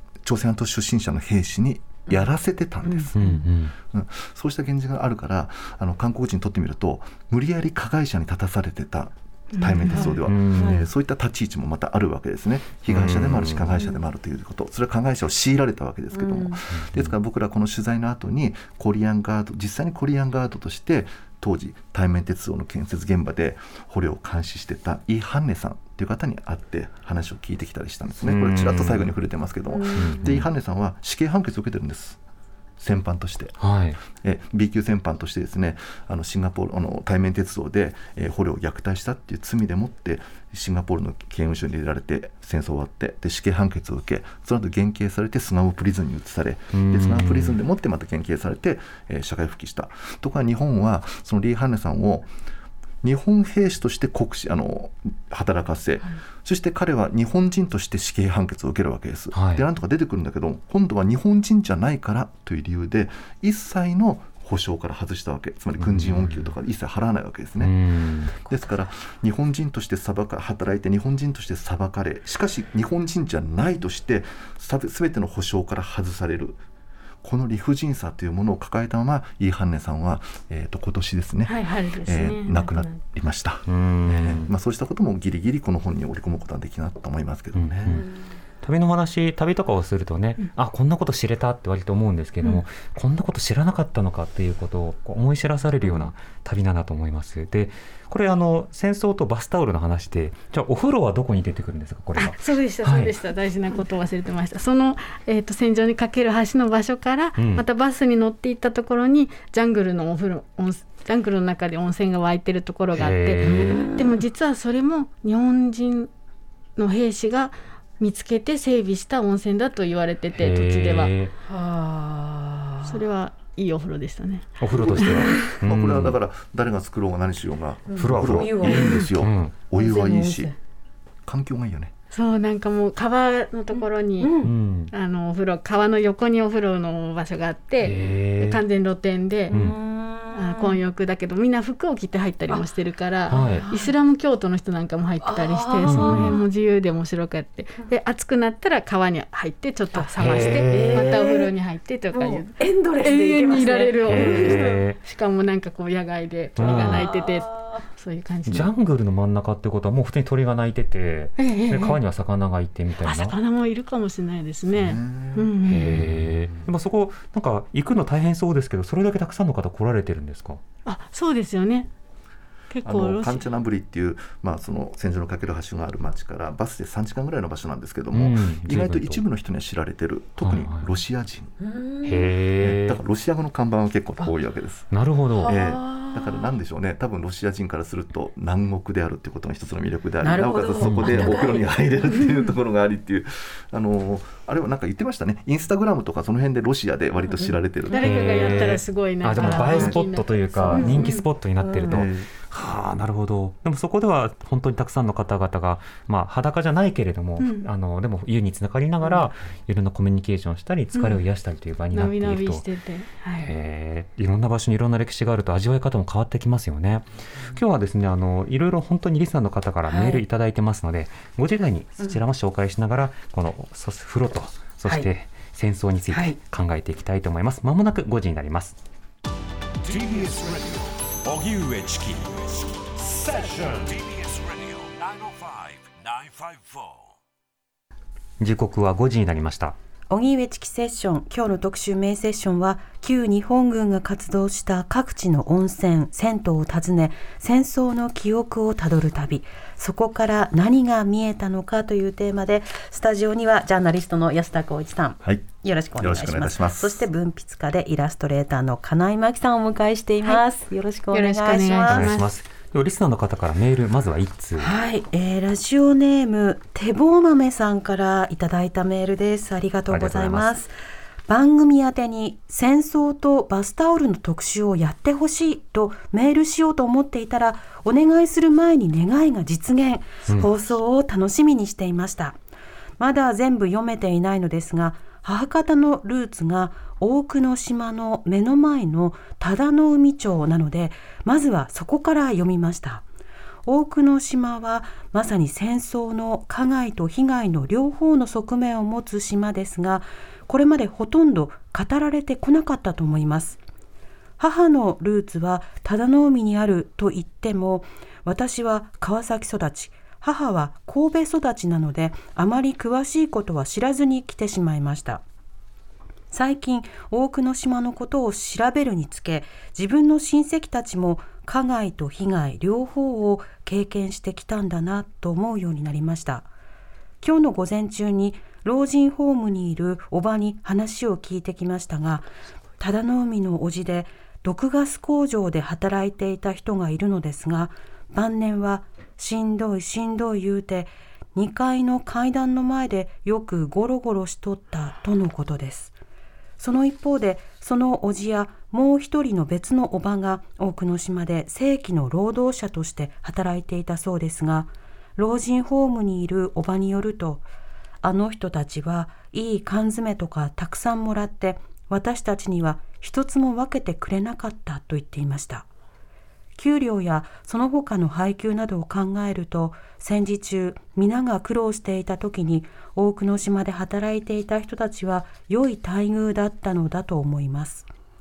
朝鮮半島出身者の兵士にやらせてたんです、うんうんうん。そうした現実があるからあの韓国人にとってみると無理やり加害者に立たされてた対面鉄道では、うんえーそういった立ち位置もまたあるわけですね。被害者でもあるし加害者でもあるということ。それは加害者を強いられたわけですけども、ですから僕らこの取材の後にコリアンガード実際にコリアンガードとして当時対面鉄道の建設現場で捕虜を監視してたイ・ハンネさんという方に会って話を聞いてきたりしたんですねこれちらっと最後に触れてますけども、でイ・ハンネさんは死刑判決を受けてるんです戦犯として。はい。え B 級戦犯としてですねあのシンガポールあの対面鉄道で、えー捕虜を虐待したっていう罪でもってシンガポールの刑務所に入れられて戦争終わってで死刑判決を受けその後減刑されてスナムプリズンに移されうん。でスナムプリズンでもってまた減刑されて、えー社会復帰した。とか日本はそのリー・ハンネさんを日本兵士として国士あの働かせ、そして彼は日本人として死刑判決を受けるわけです。はい。でなんとか出てくるんだけど今度は日本人じゃないからという理由で一切の保障から外したわけ。つまり軍人恩給とか一切払わないわけですね。うん。ですから日本人として裁か働いて日本人として裁かれしかし日本人じゃないとしてさ全ての保障から外される。この理不尽さというものを抱えたままイー・ハンネさんは、えー、と今年ですね、はい春ですえね、ー亡くなりました。うん。まあ、そうしたこともギリギリこの本に織り込むことはできなと思いますけどね。旅の話旅とかをするとね、あこんなこと知れたって割と思うんですけども、こんなこと知らなかったのかっていうことを思い知らされるような旅だなと思います。でこれあの戦争とバスタオルの話でじゃあお風呂はどこに出てくるんですかこれは？あ。そうでしたはい。そうでした、大事なことを忘れてました。その、えー、と戦場にかける橋の場所から、うん。またバスに乗っていったところにジャングルのお風呂温ジャングルの中で温泉が湧いてるところがあってへでも実はそれも日本人の兵士が見つけて整備した温泉だと言われてて土地では。それはいいお風呂でしたね。ーお風呂としては。まあ、これはだかから誰が作ろうが何しようが、風呂はお風呂。はいいんですよ、うん。お湯はいいし環境がいいよね。そうなんかもう川のところに、うん。あのお風呂川の横にお風呂の場所があって完全露天で、うん。あ混浴だけどみんな服を着て入ったりもしてるから、はい。イスラム教徒の人なんかも入ってたりしてその辺も自由で面白くってで暑くなったら川に入ってちょっと冷ましてまたお風呂に入ってとかいう。エンドレスで永遠にいられるお風呂しかもなんかこう野外で鳥が鳴いててそういう感じジャングルの真ん中ってことはもう普通に鳥が鳴いてて、ええええで川には魚がいてみたいな。あ魚もいるかもしれないですね。へえ。そこなんか行くの大変そうですけど、それだけたくさんの方来られてるんですか？あそうですよね結あ構ロシのカンチャナブリっていう、まあ、その戦場のかける橋がある町からバスで3時間ぐらいの場所なんですけども、うん意外と一部の人には知られてる特にはいはいロシア人、へえだか。らロシア語の看板は結構多いわけです。なるほど。ええだからなんでしょうね。多分ロシア人からすると南国であるっていうことが一つの魅力でありなおかつそこでお風呂に入れるっていうところがありっていう。あのあれはなんか言ってましたね。インスタグラムとかその辺でロシアで割と知られてる、誰かがやったらすごいなんあでかも映えスポットというかうん。人気スポットになってると、えはあなるほど。でもそこでは本当にたくさんの方々が、まあ、裸じゃないけれども、うん。あのでも湯につながりながら、いろんなコミュニケーションしたり疲れを癒したりという場になっていると、のびしてて、はい、へえ。いろんな場所にいろんな歴史があると味わい方も変わってきますよね。今日はですねあのいろいろ本当にリスナーの方からメールいただいてますので、5時台にそちらも紹介しながら、このそ風呂とそして、はい戦争についはいて考えていきたいと思います。まもなく5時になります。TBS Radio 荻上チキセッション TBS Radio 905-954時刻は5時になりました。荻上チキセッション今日の特集メインセッションは旧日本軍が活動した各地の温泉銭湯を訪ね戦争の記憶をたどる旅。そこから何が見えたのかというテーマでスタジオにはジャーナリストの安田光一さん。はい。よろしくお願いします。そして文筆家でイラストレーターの金井真紀さんをお迎えしています、よろしくお願いします。よろしくお願いしますリスナーの方からメールまずは1通。はい、えーラジオネームてぼう豆さんからいただいたメールです。ありがとうございます。番組宛てに戦争とバスタオルの特集をやってほしいとメールしようと思っていたらお願いする前に願いが実現、放送を楽しみにしていましたまだ全部読めていないのですが母方のルーツが大久野島の目の前の忠野海町なのでまずはそこから読みました。大久野島はまさに戦争の加害と被害の両方の側面を持つ島ですがこれまでほとんど語られてこなかったと思います。母のルーツは忠野海にあると言っても私は川崎育ち母は神戸育ちなのであまり詳しいことは知らずに来てしまいました。最近大久野島のことを調べるにつけ自分の親戚たちも加害と被害両方を経験してきたんだなと思うようになりました。今日の午前中に老人ホームにいるおばに話を聞いてきましたが忠野海の叔父で毒ガス工場で働いていた人がいるのですが晩年はしんどいしんどい言うて2階の階段の前でよくゴロゴロしとったとのことです。その一方でその叔父やもう一人の別のおばが多くの島で正規の労働者として働いていたそうですが老人ホームにいるおばによるとあの人たちはいい缶詰とかたくさんもらって私たちには一つも分けてくれなかったと言っていました。給料やその他の配給などを考えると戦時中皆が苦労していた時に多くの島で働いていた人たちは良い待遇だったのだと思います。